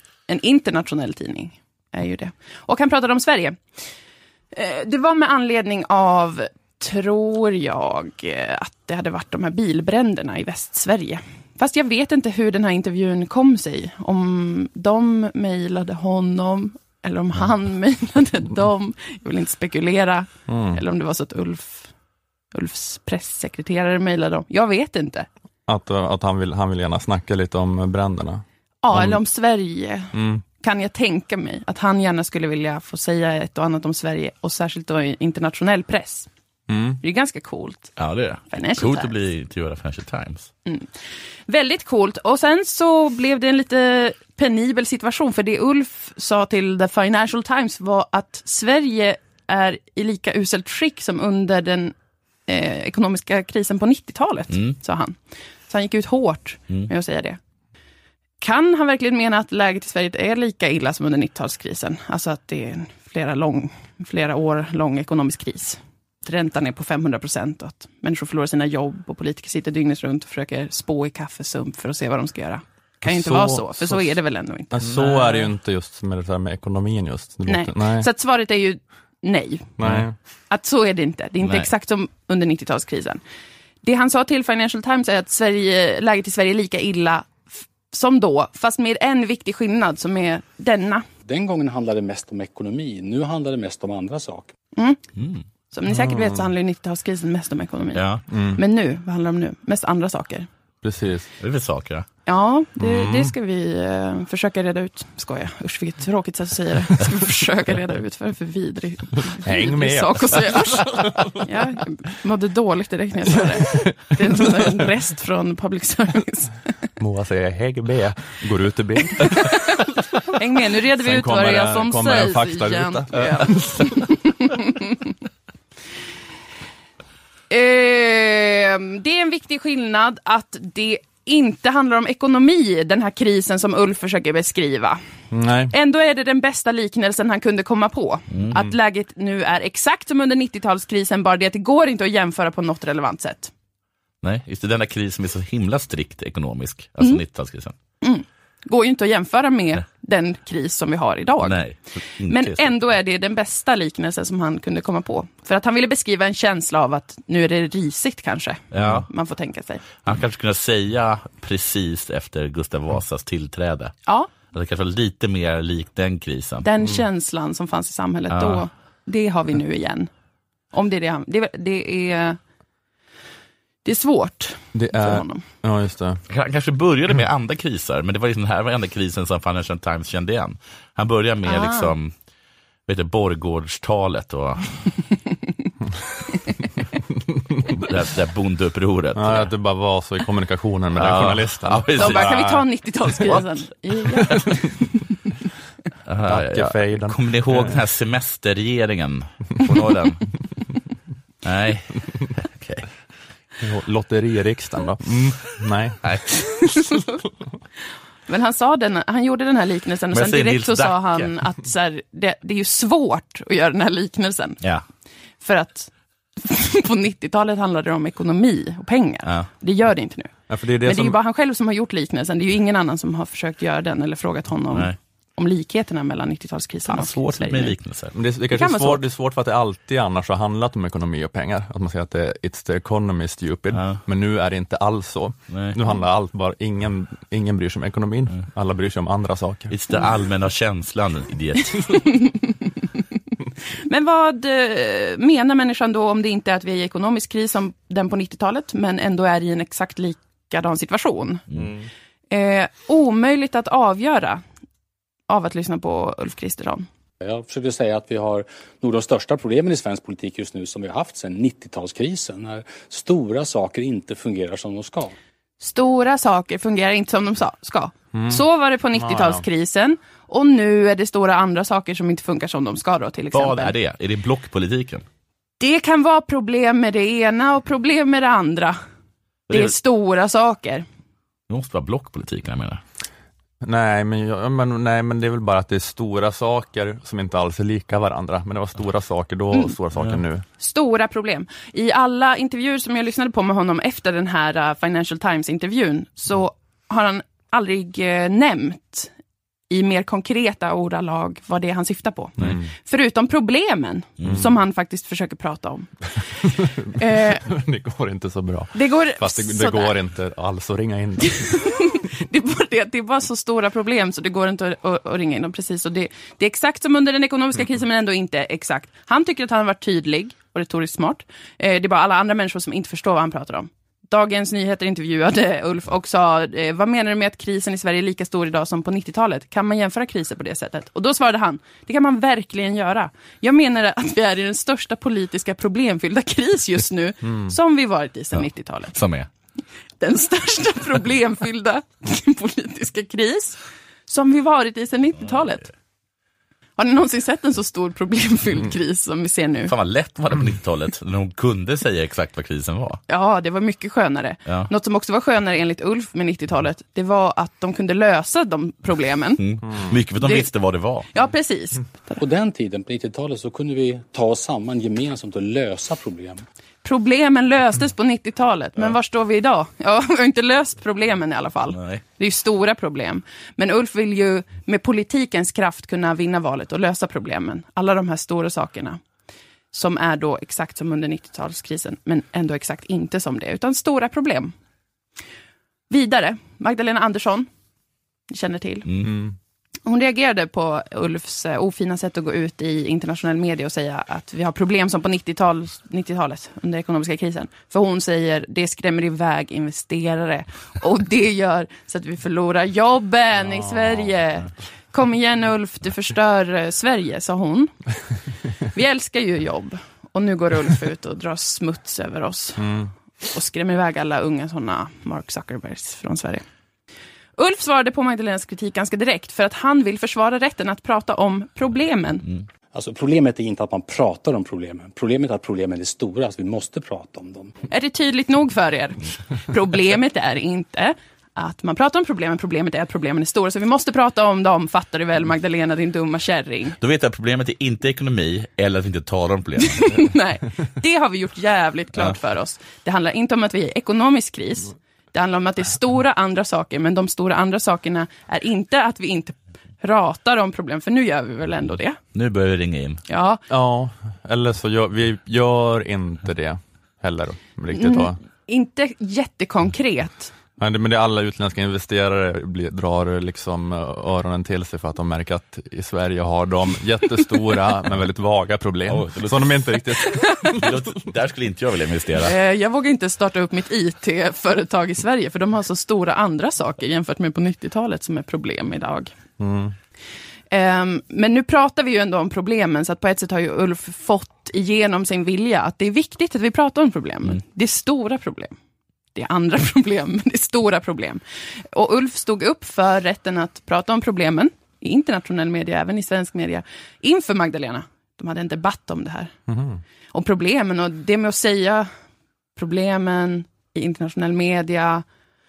en internationell tidning är ju det. Och han pratade om Sverige. Eh, Det var med anledning av, tror jag, eh, att det hade varit de här bilbränderna i Västsverige. Fast jag vet inte hur den här intervjun kom sig. Om de mejlade honom, eller om han mejlade dem. Jag vill inte spekulera. Eller om det var så att Ulf, Ulfs pressekreterare mejlade dem. Jag vet inte. Att, eh, att han, vill, han vill gärna snacka lite om bränderna. Ja, Om- eller om Sverige. Mm. Kan jag tänka mig att han gärna skulle vilja få säga ett och annat om Sverige och särskilt då internationell press. Mm. Det är ganska coolt. Ja, det är. Financial Coolt att Times. bli intervjuad av Financial Times. Väldigt coolt. Och sen så blev det en lite penibel situation, för det Ulf sa till The Financial Times var att Sverige är i lika uselt skick som under den eh, ekonomiska krisen på 90-talet, sa han. Så han gick ut hårt med att säga det. Kan han verkligen mena att läget i Sverige är lika illa som under 90-talskrisen? Alltså att det är en flera, lång, flera år lång ekonomisk kris. Räntan är på 500 procent och att människor förlorar sina jobb och politiker sitter dygnet runt och försöker spå i kaffesump för att se vad de ska göra. Kan ju inte Så- vara så, för så, så- är det väl ändå inte. Så är det ju inte just med, det här med ekonomin just. Det Nej. låter- nej. Så att svaret är ju nej. nej. Att så är det inte. Det är inte Nej. exakt som under 90-talskrisen. Det han sa till Financial Times är att Sverige, läget i Sverige är lika illa som då, fast med en viktig skillnad som är denna. Den gången handlade det mest om ekonomi, nu handlar det mest om andra saker. Som ni säkert vet så handlar ju 90-talskrisen mest om ekonomi. Ja, Men nu, vad handlar det om nu? Mest andra saker. Precis. det är väl saker. ja. Ja, det, det ska vi eh, försöka reda ut. Skoja, usch vilket tråkigt sätt att säga det. Ska vi försöka reda ut. Är det för vidrig, Häng med. sak att säga. Usch. Ja, jag mådde dåligt direkt när jag sa det. Det är en rest från public service. Moa säger hägg med, går ut i bild. Häng med, nu reder vi Sen ut vad det är som en sägs egentligen. Ehm, det är en viktig skillnad att det inte handlar om ekonomi, den här krisen som Ulf försöker beskriva. Nej. Ändå är det den bästa liknelsen han kunde komma på. Att läget nu är exakt som under 90-talskrisen, bara det att det går inte att jämföra på något relevant sätt. Nej, just det, denna kris som är så himla strikt ekonomisk, alltså Mm. 90-talskrisen. Går ju inte att jämföra med den kris som vi har idag. Nej, Men ändå är det den bästa liknelsen som han kunde komma på. För att han ville beskriva en känsla av att nu är det risigt kanske. Ja. Man får tänka sig. Han kanske kunde säga precis efter Gustav Vasas tillträde. Ja, Att det kanske var lite mer likt den krisen. den känslan som fanns i samhället Mm. Ja. då, det har vi nu igen. Om det är det han... Det, det är... Det är svårt Det för är, honom. ja, just det. Han kanske började med andra kriser, men det var liksom den här var enda krisen som Financial Times kände igen. Han började med Ah. liksom, vet du, Borgårdstalet och det, här- det här bondeupproret. Ja, att det bara var så i kommunikationen med den Ja. journalisten. Ja. De bara, kan vi ta 90-talskrisen? Ja. Ja, ja, ja. Dackefejden. Kommer ni ihåg den här semesterregeringen? Kommer ni den? Nej. Okej. Lotteririksdagen då? Nej. Nej. Men han, sa den, han gjorde den här liknelsen och sen direkt Nils så sa han att så här, det, det är ju svårt att göra den här liknelsen. Ja. För att på 90-talet handlade det om ekonomi och pengar. Ja. Det gör det inte nu. Ja, för det är det Men det är ju bara han själv som har gjort liknelsen. Det är ju ingen annan som har försökt göra den eller frågat honom Nej. Om likheterna mellan 90-talskrisen Fan, och svårt med liknelser. Men det, det, kanske kan är vara svårt, det är svårt för att det alltid annars har handlat om ekonomi och pengar. Att man säger att det är it's the economy stupid. Ja. Men nu är det inte alls så. Nej. Nu handlar allt bara, ingen, ingen bryr sig om ekonomin. Alla bryr sig om andra saker. It's den allmänna känslan, idiot. Men vad eh, menar människan då om det inte är att vi är i ekonomisk kris som den på 90-talet, men ändå är i en exakt likadan situation? Eh, omöjligt att avgöra av att lyssna på Ulf Kristersson. Jag försökte säga att vi har nog de största problemen i svensk politik just nu som vi har haft sedan 90-talskrisen. När stora saker inte fungerar som de ska. Stora saker fungerar inte som de ska. Mm. Så var det på 90-talskrisen och nu är det stora andra saker som inte funkar som de ska då till exempel. Vad är det? Är det blockpolitiken? Det kan vara problem med det ena och problem med det andra. Det är Det- stora saker. Det måste vara blockpolitiken jag menar. Nej men, jag, men, nej, men det är väl bara att det är stora saker som inte alls är lika varandra. Men det var stora saker då och stora saker nu. Stora problem. I alla intervjuer som jag lyssnade på med honom efter den här uh, Financial Times-intervjun så har han aldrig eh, nämnt i mer konkreta ordalag vad det är han syftar på. Förutom problemen som han faktiskt försöker prata om. eh, det går inte så bra. det går Fast det, det går inte alls att ringa in. Det är, bara det, det är bara så stora problem så det går inte att, att, att ringa in dem precis. Och det, det är exakt som under den ekonomiska krisen men ändå inte exakt. Han tycker att han har varit tydlig och retoriskt smart. Eh, det är bara alla andra människor som inte förstår vad han pratar om. Dagens Nyheter intervjuade Ulf och sa, eh, vad menar du med att krisen i Sverige är lika stor idag som på 90-talet? Kan man jämföra kriser på det sättet? Och då svarade han, det kan man verkligen göra. Jag menar att vi är i den största politiska problemfyllda kris just nu som vi varit i sedan 90-talet Som är? Den största problemfyllda politiska kris som vi varit i sedan 90-talet. Har ni någonsin sett en så stor problemfylld kris som vi ser nu? Fan vad lätt var det på 90-talet när de kunde säga exakt vad krisen var. Ja, det var mycket skönare. Ja. Något som också var skönare enligt Ulf med 90-talet, det var att de kunde lösa de problemen. Mm. Mycket för att de Det- visste vad det var. Ja, precis. På den tiden, på 90-talet, så kunde vi ta oss samman gemensamt och lösa problem. Problemen löstes på 90-talet, men var står vi idag? Ja, vi har inte löst problemen i alla fall. Nej. Det är ju stora problem. Men Ulf vill ju med politikens kraft kunna vinna valet och lösa problemen. Alla de här stora sakerna. Som är då exakt som under 90-talskrisen, men ändå exakt inte som det, utan stora problem. Vidare, Magdalena Andersson, ni känner till. Hon reagerade på Ulfs eh, ofina sätt att gå ut i internationell media och säga att vi har problem som på 90-tal, 90-talet under ekonomiska krisen. För hon säger det skrämmer iväg investerare och det gör så att vi förlorar jobben i Sverige. Kom igen Ulf, du förstör eh, Sverige, sa hon. Vi älskar ju jobb. Och nu går Ulf ut och drar smuts över oss. Och skrämmer iväg alla unga sådana Mark Zuckerbergs från Sverige. Ulf svarade på Magdalenas kritik ganska direkt för att han vill försvara rätten att prata om problemen. Alltså, problemet är inte att man pratar om problemen. Problemet är att problemen är stora, så vi måste prata om dem. Är det tydligt nog för er? Problemet är inte att man pratar om problemen, problemet är att problemen är stora, så vi måste prata om dem, fattar du väl Magdalena din dumma kärring. Då vet jag att problemet är inte ekonomi eller att vi inte talar om problemen. Nej, det har vi gjort jävligt klart för oss. Det handlar inte om att vi är i ekonomisk kris. Det handlar om att det är stora andra saker, men de stora andra sakerna är inte att vi inte pratar om problem, för nu gör vi väl ändå det. Nu börjar vi ringa in. Ja, Ja, eller så gör vi gör inte det heller riktigt. va? inte jättekonkret. Men det, men det är alla utländska investerare blir, drar liksom öronen till sig för att de märker att i Sverige har de jättestora men väldigt vaga problem. Låter- som de inte riktigt... Låter- Där skulle inte jag vilja investera. Eh, Jag vågar inte starta upp mitt IT-företag i Sverige, för de har så stora andra saker jämfört med på 90-talet som är problem idag. Ehm, Men nu pratar vi ju ändå om problemen, så att på ett sätt har ju Ulf fått igenom sin vilja att det är viktigt att vi pratar om problemen. Det är stora problem. Det är andra problem, men det är stora problem. Och Ulf stod upp för rätten att prata om problemen i internationell media, även i svensk media, inför Magdalena. De hade en debatt om det här. Om problemen och det med att säga problemen i internationell media.